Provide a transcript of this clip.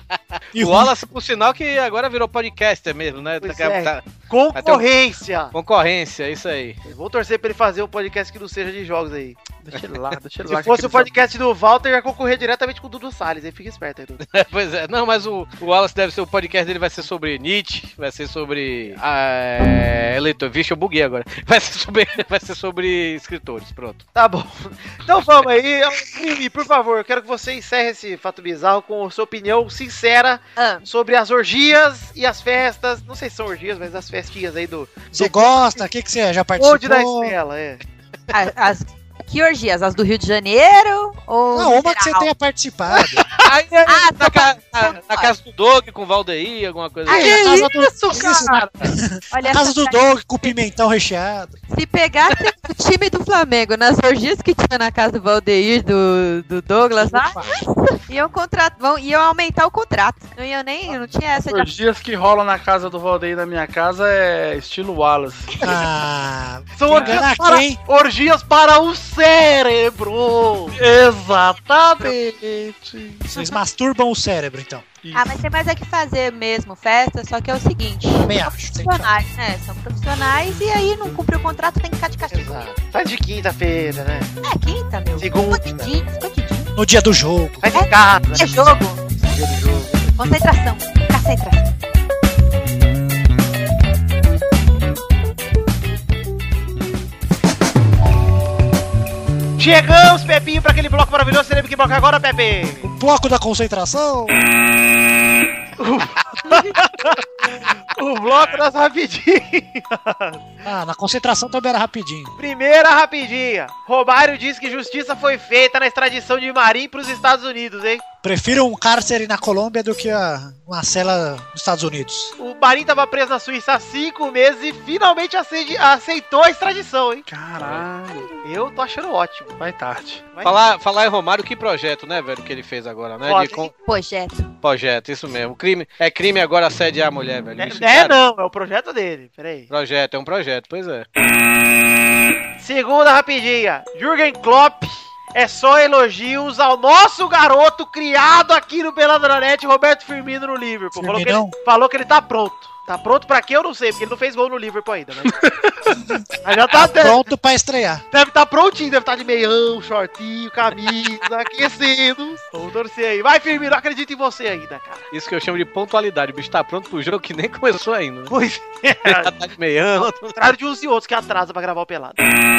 E o ruim. Wallace, por sinal, que agora virou podcaster mesmo, né? Pois Tá- é. tá- um Concorrência. concorrência, é isso aí. Vou torcer pra ele fazer um podcast que não seja de jogos aí. Deixa ele lá, É, deixa ele lá. Se que fosse o aquele- podcast do Walter, ia concorrer diretamente com o Dudu Salles. Aí fica esperto aí, Dudu. Pois é, não, mas o, o Wallace deve ser, o podcast dele vai ser sobre Nietzsche, vai ser sobre. ah, eleitor, vixe, eu buguei agora. Vai ser sobre, vai ser sobre escritores, pronto. Tá bom. Então vamos aí. Mimi, por favor, eu quero que você encerre esse fato bizarro com a sua opinião sincera Ah, sobre as orgias e as festas. Não sei se são orgias, mas as festinhas aí do Você gosta? O que, que você é? já Onde da participou? Estela, é. a- as, que orgias? As do Rio de Janeiro? Ou Não, no uma que você geral? tenha participado. é Aí, Ah, na, tô ca- pra- na- na casa do Doug com o Valdeir, alguma coisa Ah, assim. é casa do- isso, cara? Olha A casa essa tá do frase. Doug com pimentão recheado. Se pegasse o time do Flamengo nas orgias que tinha na casa do Valdeir, do, do Douglas lá, iam, contrat... vão- iam aumentar o contrato. Não iam nem, não tinha essa de... Os dias que rolam na casa do Valdeir na minha casa é estilo Wallace. Ah, São orgias engana para, quem? orgias para o cérebro! Exatamente. Vocês masturbam o cérebro, então. Ah, mas tem mais é que fazer mesmo, festa, só que é o seguinte, Também acho. tem que falar. profissionais, né? São profissionais e aí não cumpre o contrato, tem que ficar de castigo. Faz Tá de quinta-feira, né? É quinta, meu. Segunda. Escondidinho, escondidinho. No dia do jogo. Faz Tá de casa. né? É jogo. Concentração, concentração. Chegamos, Pepinho, pra aquele bloco maravilhoso. Você lembra que bloco é agora, Pepe? Bloco da concentração. O bloco das rapidinhas. Ah, na concentração também era rapidinho. Primeira rapidinha. Romário diz que justiça foi feita na extradição de Marim pros Estados Unidos, hein? Prefiro um cárcere na Colômbia do que a- uma cela nos Estados Unidos. O Marim tava preso na Suíça há cinco meses e finalmente acedi- aceitou a extradição, hein? Caralho, Eu tô achando ótimo. vai tarde. Mas- Falar, falar em Romário, que projeto, né, velho, que ele fez agora, né? Ó, de con- Projeto. Projeto, isso mesmo. Crime, é crime agora assediar a mulher, velho. É, Isso, é cara, não, é o projeto dele. Peraí. Projeto, é um projeto, pois é. Segunda rapidinha. Jürgen Klopp é só elogios ao nosso garoto criado aqui no Peladronete, Roberto Firmino no Liverpool. Falou que, Firminão. ele, falou que ele tá pronto. Tá pronto pra quê? Eu não sei, porque ele não fez gol no Liverpool ainda, né? Mas já tá, deve Pronto pra estrear. estar prontinho, deve estar de meião, shortinho, camisa, aquecido. Vamos torcer aí. Vai, Firmino, acredito em você ainda, cara. Isso que eu chamo de pontualidade. O bicho tá pronto pro jogo que nem começou ainda. Né? Pois Já tá de meião. Ao contrário de uns e outros que atrasa pra gravar o pelado.